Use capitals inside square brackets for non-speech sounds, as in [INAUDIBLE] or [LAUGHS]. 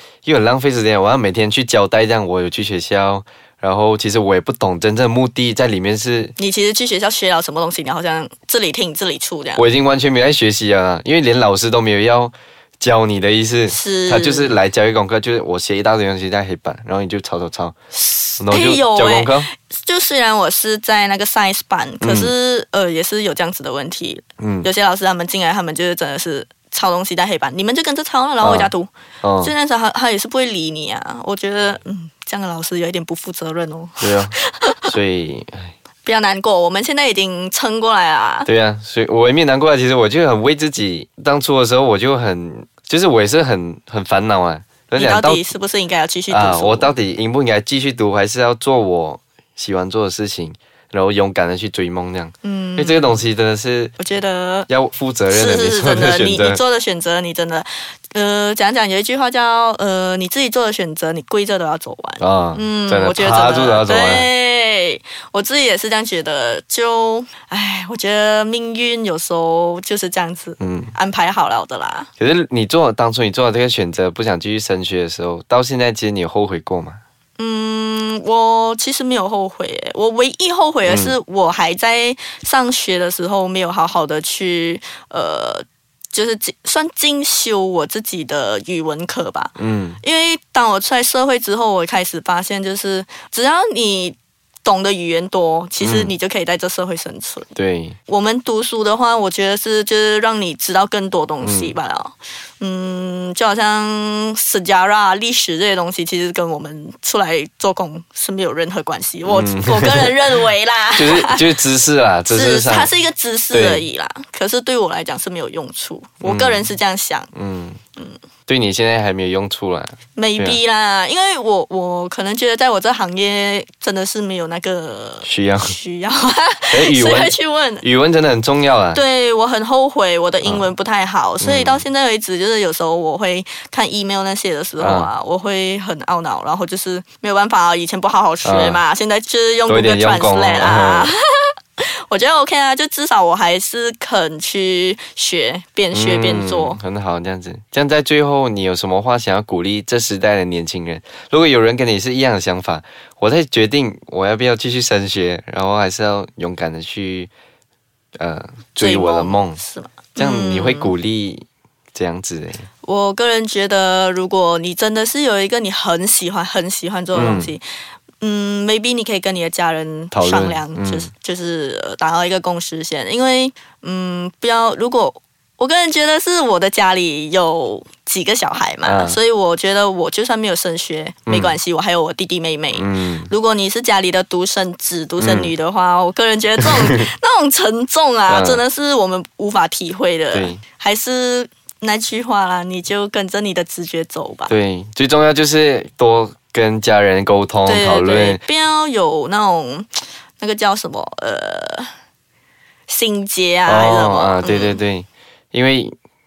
又很浪费时间，我要每天去交代，这样我有去学校。然后其实我也不懂真正目的在里面是你其实去学校学了什么东西，你好像这里听这里出这样。我已经完全没有在学习了，因为连老师都没有要教你的意思，是他就是来交一个功课，就是我写一大堆东西在黑板，然后你就抄抄抄，然后哎就有交哎功课。就虽然我是在那个 science 班，可是、呃也是有这样子的问题。嗯，有些老师他们进来，他们就是真的是抄东西在黑板，你们就跟着抄了，啊然后回家读。哦就，那时候他他也是不会理你啊。我觉得嗯，这样的老师有一点不负责任哦，对啊，所以比较难过。我们现在已经撑过来了。对啊，所以我也没有难过啊。其实我就很为自己当初的时候，我就很，就是我也是很很烦恼啊。就你讲到底是不是应该要继续读书？啊，我到底应不应该继续读，还是要做我喜欢做的事情，然后勇敢的去追梦这样？因嗯为，这个东西真的是我觉得要负责任的，是是你是做真的的，选你择你。做的选择，你真的，呃，讲讲有一句话叫呃，你自己做的选择，你跪着都要走完。啊，嗯真，的，我觉趴得住真都要的，走完。对我自己也是这样觉得。就，唉，我觉得命运有时候就是这样子，嗯，安排好了的啦。可是你做当初你做了这个选择，不想继续升学的时候，到现在其实你有后悔过吗？嗯，我其实没有后悔耶，我唯一后悔的是我还在上学的时候没有好好的去呃。就是进算进修我自己的语文课吧。嗯因为当我出来社会之后，我开始发现，就是只要你懂的语言多，其实嗯你就可以在这社会生存。对，我们读书的话，我觉得是就是让你知道更多东西吧了。嗯就好像史加拉历史这些东西，其实跟我们出来做工是没有任何关系。我、嗯我个人认为啦， [LAUGHS] 就是就是知识啦，知识是上，它是一个知识对而已啦。可是对我来讲是没有用处，我个人是这样想。嗯对你现在还没有用处啦， maybe 啊啦，因为我我可能觉得在我这行业真的是没有那个需 [LAUGHS] 要。需要，哎，语所以文会去问。语文真的很重要啊。对我很后悔，我的英文不太好，嗯所以到现在为止，就是有时候我会看 email 那些的时候啊，嗯我会很懊恼，然后就是没有办法，以前不好好学嘛，现在就是用嗯多一 Google 点用功 Translate 啊嗯。 [LAUGHS] 我觉得 OK 啊，就至少我还是肯去学，边学边做。嗯很好，这样子。这样在最后，你有什么话想要鼓励这时代的年轻人？如果有人跟你是一样的想法，我在决定我要不要继续升学，然后还是要勇敢的去呃追我的梦。是吗？这样你会嗯鼓励这样子的，我个人觉得，如果你真的是有一个你很喜欢、很喜欢做的东西，嗯 m a y b e 你可以跟你的家人讨论商量，嗯就是就是呃达到一个共识先，因为嗯，不要如果。我个人觉得是我的家里有几个小孩嘛，啊所以我觉得我就算没有升学没关系，我还有我弟弟妹妹。嗯，如果你是家里的独生子、独生女的话，我个人觉得 [LAUGHS] 这种那种沉重啊，嗯真的是我们无法体会的对。还是那句话啦，你就跟着你的直觉走吧。对，最重要就是多跟家人沟通对讨对对论，，不要有那种那个叫什么呃心结啊，还是什么？啊，对对对，因为